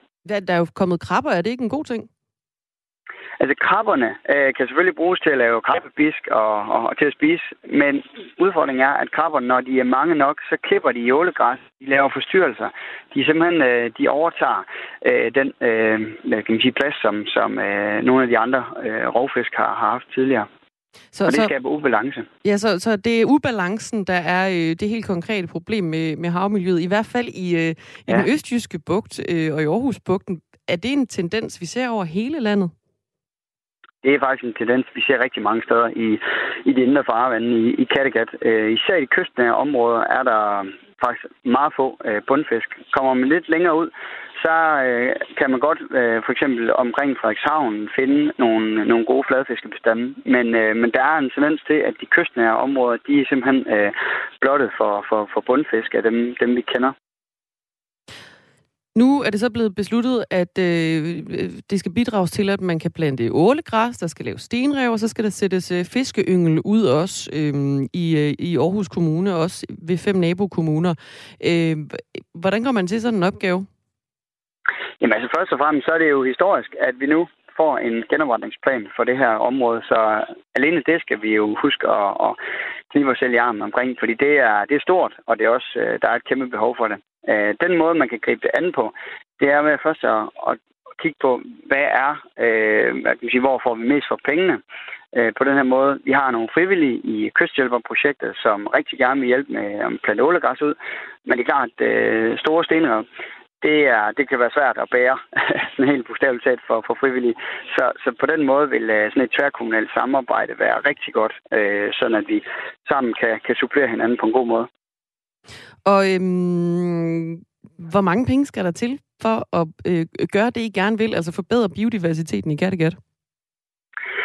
Der, der er jo kommet krabber. Er det ikke en god ting? Altså krabberne øh, kan selvfølgelig bruges til at lave krabbebisk og, og, og til at spise, men udfordringen er, at krabberne, når de er mange nok, så klipper de ålegræs, de laver forstyrrelser. De simpelthen øh, de overtager øh, den øh, kan man sige, plads, som, som øh, nogle af de andre øh, rovfisk har, har haft tidligere. Så, og det så, skaber ubalance. ja, så, så det er ubalancen, der er øh, det helt konkrete problem med, med havmiljøet. I hvert fald i, øh, i Ja. den østjyske bugt øh, og i Aarhus bugten. Er det en tendens, vi ser over hele landet? Det er faktisk en tendens, vi ser rigtig mange steder i, i de indre farvande i, i Kattegat. Øh, især i kystnære områder er der faktisk meget få øh, bundfisk. Kommer man lidt længere ud, så øh, kan man godt øh, for eksempel omkring Frederikshavn finde nogle, nogle gode fladfiskebestande. Men, øh, men der er en tendens til, at de kystnære områder, de er simpelthen øh, blottet for, for, for bundfisk af dem, dem, vi kender. Nu er det så blevet besluttet, at øh, øh, det skal bidrages til, at man kan plante ålegræs, der skal laves stenrev, og så skal der sættes øh, fiskeyngel ud også øh, i, øh, i Aarhus Kommune, også ved fem nabokommuner. Øh, hvordan går man til sådan en opgave? Jamen altså først og fremmest, så er det jo historisk, at vi nu får en genopretningsplan for det her område, så alene det skal vi jo huske at, at knive os selv i armen omkring, fordi det er, det er stort, og det er også, øh, der er et kæmpe behov for det. Øh, den måde, man kan gribe det an på, det er med først at, at kigge på, hvad er, øh, hvad kan man sige, hvor får vi mest for pengene øh, på den her måde. Vi har nogle frivillige i kysthjælperprojektet, som rigtig gerne vil hjælpe med at plante ålegræs ud, men det er klart, at øh, store stenrev, det, er, det kan være svært at bære, sådan helt bogstaveligt talt for, for frivillige. Så, så på den måde vil uh, sådan et tværkommunalt samarbejde være rigtig godt, uh, sådan at vi sammen kan, kan supplere hinanden på en god måde. Og øhm, hvor mange penge skal der til for at øh, gøre det, I gerne vil, altså forbedre biodiversiteten i Kattegat?